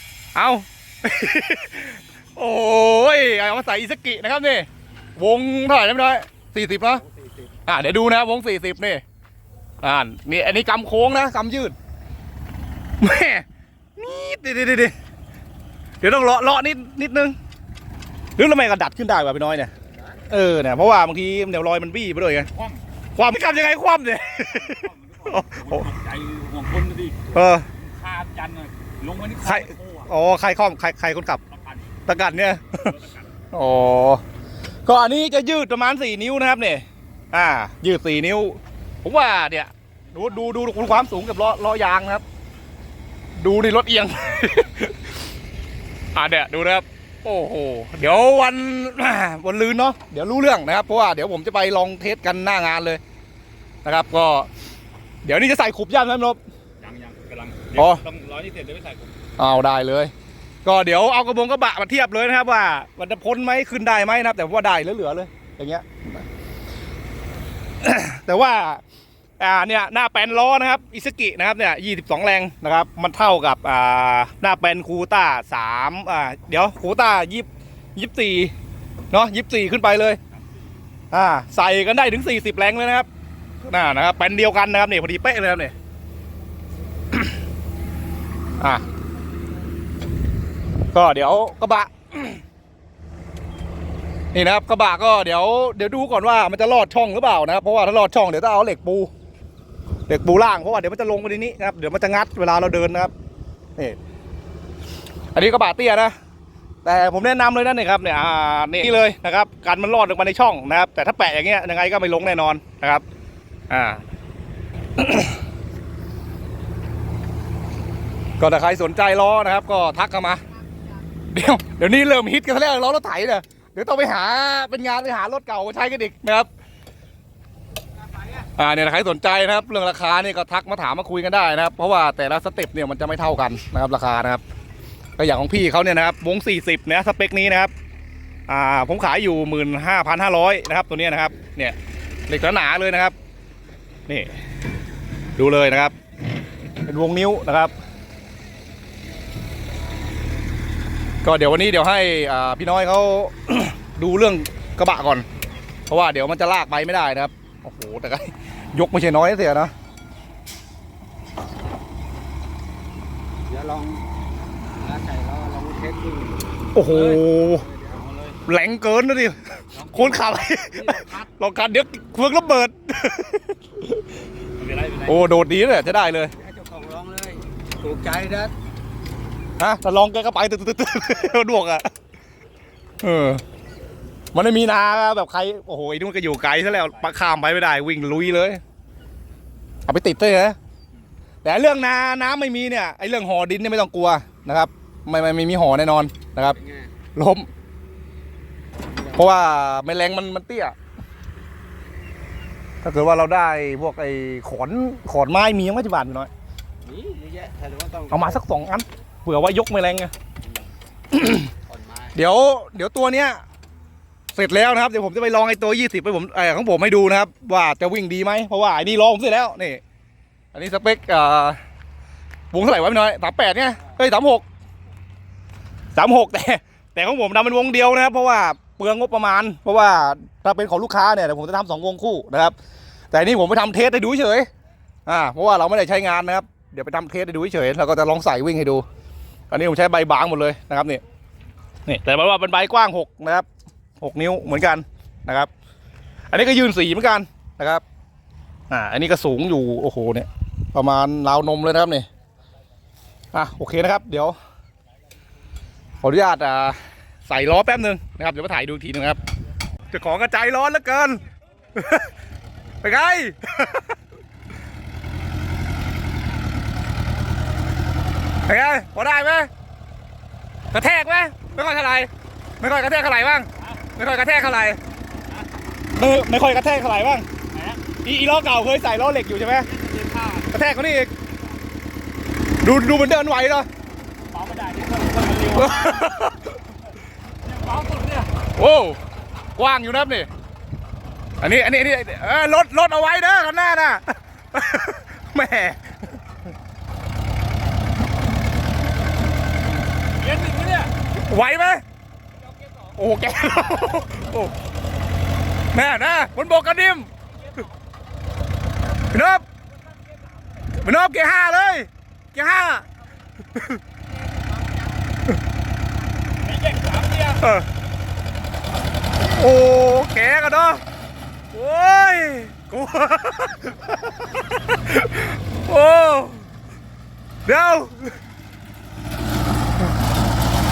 เอา โอ้ยเอามาใส่อิสกินะครับนี่ วงเท่าไหร่นะพี่น้อยสี่สิบเนาะอ่าเดี๋ยวดูนะครับวงสี่สิบนี่ อ่า นี่อันนี้กำโค้งนะกำยืด แม่นี่ดิดิดิดิเดี๋ยวต้องเลาะเลาะนิดนิดนึง หรือทำไมกระดัดขึ้นได้วะพี่น้อยเนี่ย เออเนี่ยเพราะว่าบางทีเดี๋ยวรอยมันบี้ไปด้วยไง คว่ความไม่กำยังไงความเนี่ยำมันตกใจห่วงคนนะดิ เออ คายันเลยลงมานี่ใคร โอ้โหอ๋อใครคล่อมใครใครคนขับประกันตะกัดเนี่ย เออประกันอ๋อ ก็อันนี้จะยืดประมาณสี่นิ้วนะครับเนี่ย อ่า ยืดสี่นิ้ว ผมว่าเนี่ยดูดูดูดูความสูงกับล้อล้อยางนะครับ ดูดิรถเอียง อ่าเนี่ยดูนะครับ โอ้โห เดี๋ยววัน วันลืนเนาะ เดี๋ยวรู้เรื่องนะครับ เพราะว่าเดี๋ยวผมจะไปลองเทสกันหน้างานเลยนะครับ ก็ เดี๋ยวนี้จะใส่ขุบย่ำนะนบยังยังกำลัง อ๋อเดี๋ยวต้องร้อยนี่เสร็จเดี๋ยวไปใส่ผมเอาได้เลย ก็เดี๋ยวเอากระบงกระบะมาเทียบเลยนะครับว่า มันจะพ้นไหมขึ้นได้ไหมนะครับ แต่ว่าได้เหลือๆเลย อย่างเงี้ย แต่ว่า อ่าเนี่ยหน้าแปลนล้อนะครับอิสกินะครับเนี่ย22แรงนะครับ มันเท่ากับอ่าหน้าแปลนคูต้าสามอ่าเดี๋ยวคูต้ายี่ยี่สี่เนาะยี่สี่ขึ้นไปเลย อ่า ใส่กันได้ถึง40แรงเลยนะครับน่านะครับแปลนเดียวกันนะครับเนี่ยพอดีเป๊ะเลยครับเนี่ย อะ ก็เดี๋ยวกระบะ นี่นะครับกระบะก็เดี๋ยวเดี๋ยวดูก่อนว่ามันจะลอดช่องหรือเปล่านะครับเพราะว่าถ้าลอดช่องเดี๋ยวต้องเอาเหล็กปูเหล็กปูล่างเพราะว่าเดี๋ยวมันจะลงไปในนี้นะครับเดี๋ยวมันจะงัดเวลาเราเดินนะครับนี่อันนี้กระบะเตี้ยนะแต่ผมแนะนำเลยนะนี่ครับเนี่ยนี่เลยนะครับกันมันลอดลงมาในช่องนะครับ แต่ถ้าแปะอย่างเงี้ยยังไงก็ไม่ลงแน่นอนนะครับ อ่า ก็ถ้าใครสนใจล้อนะครับ ก็ทักเข้ามา เดี๋ยวเดี๋ยวนี้เริ่มฮิตกันแล้วล้อรถไถเนี่ยเดี๋ยวต้องไปหาเป็นงานไปหารถเก่ามาใช้กันอีกนะครับอ่าเนี่ยใครสนใจนะครับ เรื่องราคานี่ก็ทักมาถามมาคุยกันได้นะครับ เพราะว่าแต่ละสเต็ปเนี่ยมันจะไม่เท่ากันนะครับราคานะครับก็อย่างของพี่เขาเนี่ยนะครับวง 40เนี่ยสเปคนี้นะครับอ่าผมขายอยู่หมื่นห้าพันห้าร้อยนะครับตัวเนี้ยนะครับเนี่ยเหล็กหนาเลยนะครับ นี่ ดูเลยนะครับ เป็นวงนิ้วนะครับ ก็เดี๋ยววันนี้เดี๋ยวให้อ่าพี่น้อยเขา ดูเรื่องกระบะก่อน เพราะว่าเดี๋ยวมันจะลากไปไม่ได้นะครับ โอ้โห แต่ก็ยกไม่ใช่น้อยเสียนะเดี๋ยวลองแล้วใส่แล้วลองเทสดูโอ้โหเอาเลยแหลงเกินนะดิคนขับลองกันเดี๋ยวเครื่องระเบิดไม่เป็นไรไม่เป็นไรโอ้โดดดีเลยจะได้เลยให้เจ้าของร้องเลยถูกใจนะ ฮะแต่ลองแกก็ไปตึ๊ดตึ๊ดตึ๊ดดวกอะเออมันไม่มีนาแบบใครโอ้โหไอ้นู่นก็อยู่ไกลซะแล้วปะข้ามไปไม่ได้ วิ่งลุยเลย เอาไปติดเลยนะแต่เรื่องนาน้ำไม่มีเนี่ยไอ้เรื่องห่อดินเนี่ยไม่ต้องกลัวนะครับ ไม่ไม่ไม่มีห่อแน่นอนนะครับเป็นไงล้ม เพราะว่าแมลงมันมันเตี้ยถ้าเกิดว่าเราได้พวกไอ้ขอนขอนไม้มียังไม่จะบาทอยู่น้อยนี่เยอะแยะแต่ว่าต้องเอามาสักสองอัน เผื่อว่ายกแมลงไง อ่อนไม้เดี๋ยวเดี๋ยวตัวเนี้ยเสร็จแล้วนะครับเดี๋ยวผมจะไปลองไอ้ตัวยี่สิบไปผมไอ้ของผมให้ดูนะครับ ว่าจะวิ่งดีไหมเพราะว่าไอ้นี่ลองผมเสร็จแล้วนี่ อันนี้สเปคเอ่าวงเท่าไหร่วะพี่น้อยสามแปดเนี่ยเอ้ยสามหกสามหกแต่ แต่ของผมทำเป็นวงเดียวนะครับ เพราะว่าเปลืองงบประมาณ เพราะว่าถ้าเป็นของลูกค้าเนี่ยเดี๋ยวผมจะทำสองวงคู่นะครับ แต่อันนี่ผมไปทำเทสให้ดูเฉยอ่าเพราะว่าเราไม่ได้ใช้งานนะครับ เดี๋ยวไปทำเทสให้ดูเฉยแล้วก็จะลองใส่วิ่งให้ดู อันนี้ผมใช้ใบบางหมดเลยนะครับนี่นี่แต่ว่าเป็นใบกว้างหกนะครับหกนิ้วเหมือนกันนะครับ อันนี้ก็ยืนสีเหมือนกันนะครับอ่าอันนี้ก็สูงอยู่โอ้โหเนี่ย ประมาณราวนมเลยนะครับนี่อะโอเคนะครับ เดี๋ยวขออนุญาตอ่าใส่ล้อแป๊บนึงนะครับเดี๋ยวมาถ่ายดูอีกทีนึงครับจะของกระจายร้อนเหลือเกิน ไปไง ไปไงพอได้ไหมกระแทกไหมไม่ค่อยเท่าไหร่ไม่ค่อยกระแทกเท่าไหร่บ้างไม่ค่อยกระแทกเท่าไหร่ไม่ไม่ค่อยกระแทกเท่าไหร่บ้างแหมอีอีล้อเก่าเคยใส่ล้อเหล็กอยู่ใช่ไหมเดินข้ากระแทกเขานี่อีกดูดูมันเดินไหวเนาะเบาไม่ได้เนี่ยเครื่องเครื่องมันเร็วอะเนี่ยเบาสุดเนี่ยโอ้กว้างอยู่นะครับนี่อันนี้อันนี้อันนี้เออรถรถเอาไว้เด้อข้างหน้าน่ะแหม่ ไหวไหมโอ้แกโอ้แม่นะบนบกกระดิ่มพี่นบพี่นบเกียร์ห้าเลยเกียร์ห้าโอ้แกกันเนาะโอ้ยกูโอ้เดี๋ยว